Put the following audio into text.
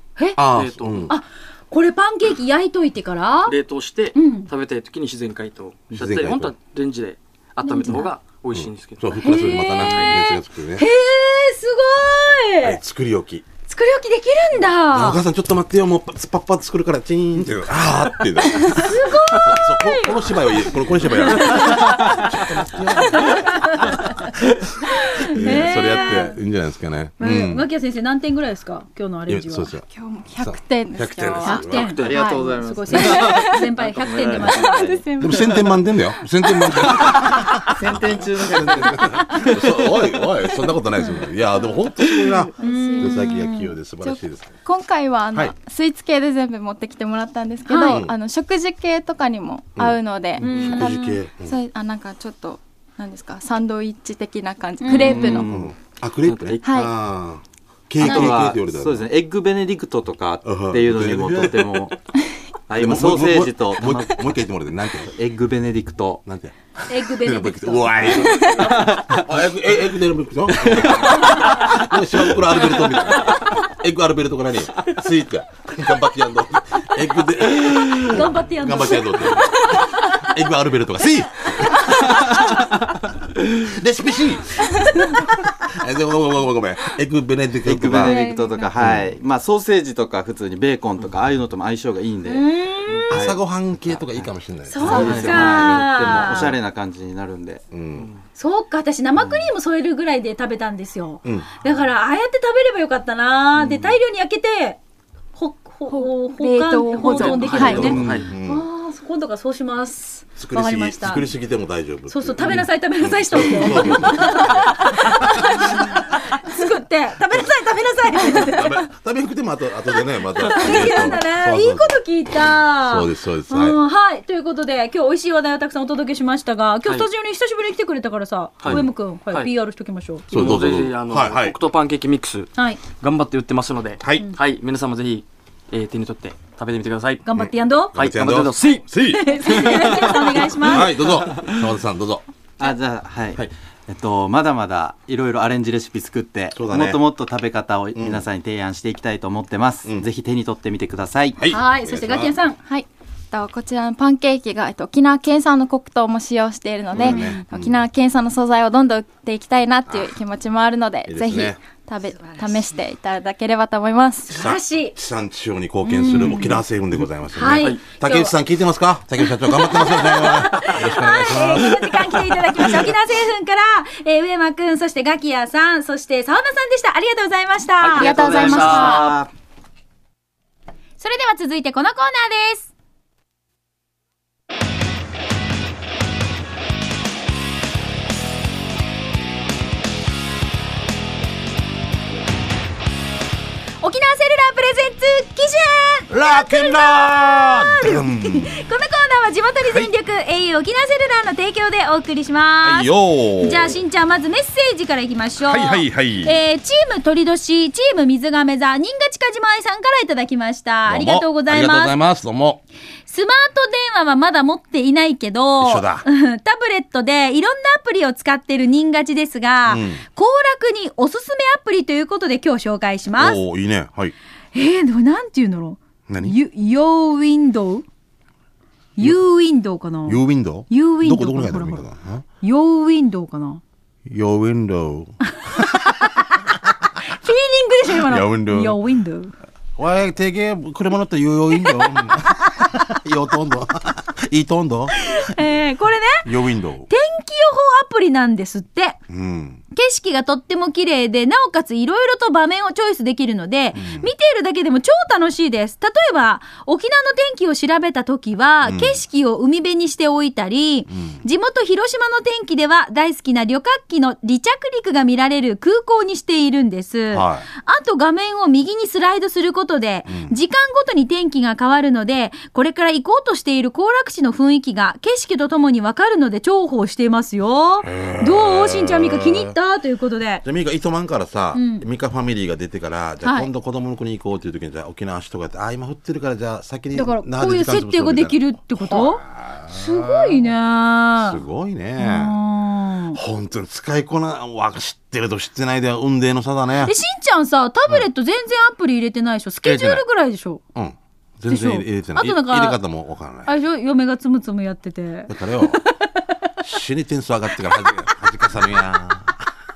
あ冷凍ーうんあこれパンケーキ焼いといてから冷凍してうん食べたい時に自然解凍しちゃ自っ然解て凍本当はレンジで温めた方が美味しいんですけそどうふっくらするまたなへー熱がつくねへ。え、すごい、はい作り置き。作り置きできるんあおだ母さんちょっと待ってよもうパッパッパッ作るからチーンってあーって 言う。すごい。そうここの芝居はいい。このこの 芝居は。ちょっと待ってよ。ねそれやっていいんじゃないですかね。ううん。ん脇谷先生何点ぐらいですか今日のアレンジは。そうですよ。今日も100点です。 100点です今100点。 100点ありがとうございますはすごい。先輩先輩100点出ました。日はですねでも1000点満点だよ。1000点 満点。先天中のそうおいおいそんなことないですよ。いやでも本当すごいな。手先が器用で素晴らしいですね。今回はあはいのスイーツ系で全部持ってきてもらったんですけど、はいあの食事系とかにも合うので、食事系。うんそうあなんかちょっとなんですかサンドイッチ的な感じ、クレープの、うんあクレープね。はいあーケーあキケとーキはって言われた。そうですねエッグベネディクトとかっていうのにもとてもあ 今ソーセージともうもうもう一回もう一回言ってもらって、なんて、エッグベネディクトなんて。エッグベネディクトうわい。あエッグえエッグベネディクトなんかシャンプルアルベルトみたいな。エッグアルベルトからね、スイーツが。頑張ってやんの。エッグで、頑張ってやんの頑張ってやんのって。エッグアルベルトが、スイ レシピシーえごめんごめんごめんごめん。エッグベネデエィックトグベが。ネディクトとか、はい。まあ、ソーセージとか、普通にベーコンとか、ああいうのとも相性がいいんで。朝ごはん系とかいいかもしれない。そうそうですよはいとってもおしゃかれな感じになるんで。うん。そうか私生クリーム添えるぐらいで食べたんですよ、うん。だからああやって食べればよかったな、で大量に焼けてほほほ冷凍保保存存できるよね、うんはいうあんあそ今度からそうします作りわかすりまぎ、した作りすぎても大丈夫。そうそう食べなさい食べなさいしとってそうそうそう作って食べなさい食べなさいって言って食べ食べなくても後後でねまた。できるんだねいいこと聞いたそうですそうですはい、ははい、ということで今日美味しい話題をたくさんお届けしましたが今日スタジオに久しぶりに来てくれたからさ、はい小山くん、はいはい PR しときましょうそうもうどうぞぜどうぞひ、あの、はいはい黒糖パンケーキミックス、はい頑張って売ってますのい。で、はい。はい、皆さんもぜひ、えー手に取って食べてみてください。頑張ってやんど、はい、頑張頑張っっててやくんどださい。せい。お願いします、はいどうぞ。山田さんどうぞ。あ、じゃあ、はい。はいえっと、まだまだいろいろアレンジレシピ作って、そうだねもっともっと食べ方を皆さんに提案していきたいと思ってます。うんぜひ手に取ってみてください。はい。はい、そしてガキヤん。さん。はい。えっとこちらのパンケーキが、えっと、沖縄県産の黒糖も使用しているので、うんね沖縄県産の素材をどんどん売っていきたいなっていう気持ちもあるのでいいですぜひね食べ試していただければと思います素晴らしい地産地消に貢献する沖縄製粉でございますよね。はい竹内さん聞いてますか竹内社長頑張ってますよね。 よろしくお願いしはまい、えーこの時間来ていただきました。沖縄製粉から、えー、上間くん、そしてガキヤさん、そして沢田さんでした。ありがとうございました。ありがとうございましありがとうございましたたそれでは続いてこのコーナーです。沖縄セルラープレゼンツ機種す。ラッキンラーこン。のコーナーは地元に全力、au 沖縄セルラーの提供でお送りします。はいよー。じゃあしんちゃんまずメッセージからいきましょうはいはいはいえーチーム鳥年チーム水亀座新賀近島愛さんからいただきましたありがとうございありがとうごまざすいます。どうも。スマート電話はまだ持っていないけど一緒だ タブレットでいろんなアプリを使ってる人勝ちですがうん行、楽におすすめアプリということで今日紹介しますおーいいね。はい。えー、でもなんていうの何 ?You Window? You Window かな ?You window? You window どこどこに書いてあるほら window ほらだん Your Window か な ?Your window. フィーリングでしょ今の Your window Your Window わい、てげ、車乗ったら言うよ、いいんだよ。 よ、とんど。 いいとんど。えー、これねよ、ウィンドウ。天気予報アプリなんですって。うん。景色がとっても綺麗で、なおかついろいろと場面をチョイスできるので、見ているだけでも超楽しいです。例えば、沖縄の天気を調べた時は、景色を海辺にしておいたり、地元広島の天気では大好きな旅客機の離着陸が見られる空港にしているんです。はあと画面を右にスライドすることで、時間ごとに天気が変わるので、これから行こうとしている行楽地の雰囲気が景色とともにわかるので重宝していますよ。どうしんちゃんみか気に入ったということで。じゃあ、ミカ、糸満からさ、んミカファミリーが出てから、じゃあはい今度子供の国行こうっていう時に、じゃあ沖縄市とかやって、あ、今降ってるから、じゃあ先に。だから、なこういう設定ができ。るってことすごいね。時間潰そうみたいなすごいね。うん本当に使いこな、わ、知ってると知ってないでは運命の差だねえ、。しんちゃんさ、タブレット全然アプリ入れてないでしょスケジュールぐらいでしょうん。全然入れ入れてない。でしょあとなんか入れ方もわからない。あれでしょ嫁がつむつむやってて。だからよ、死に点数上がってから 恥か恥かさぬや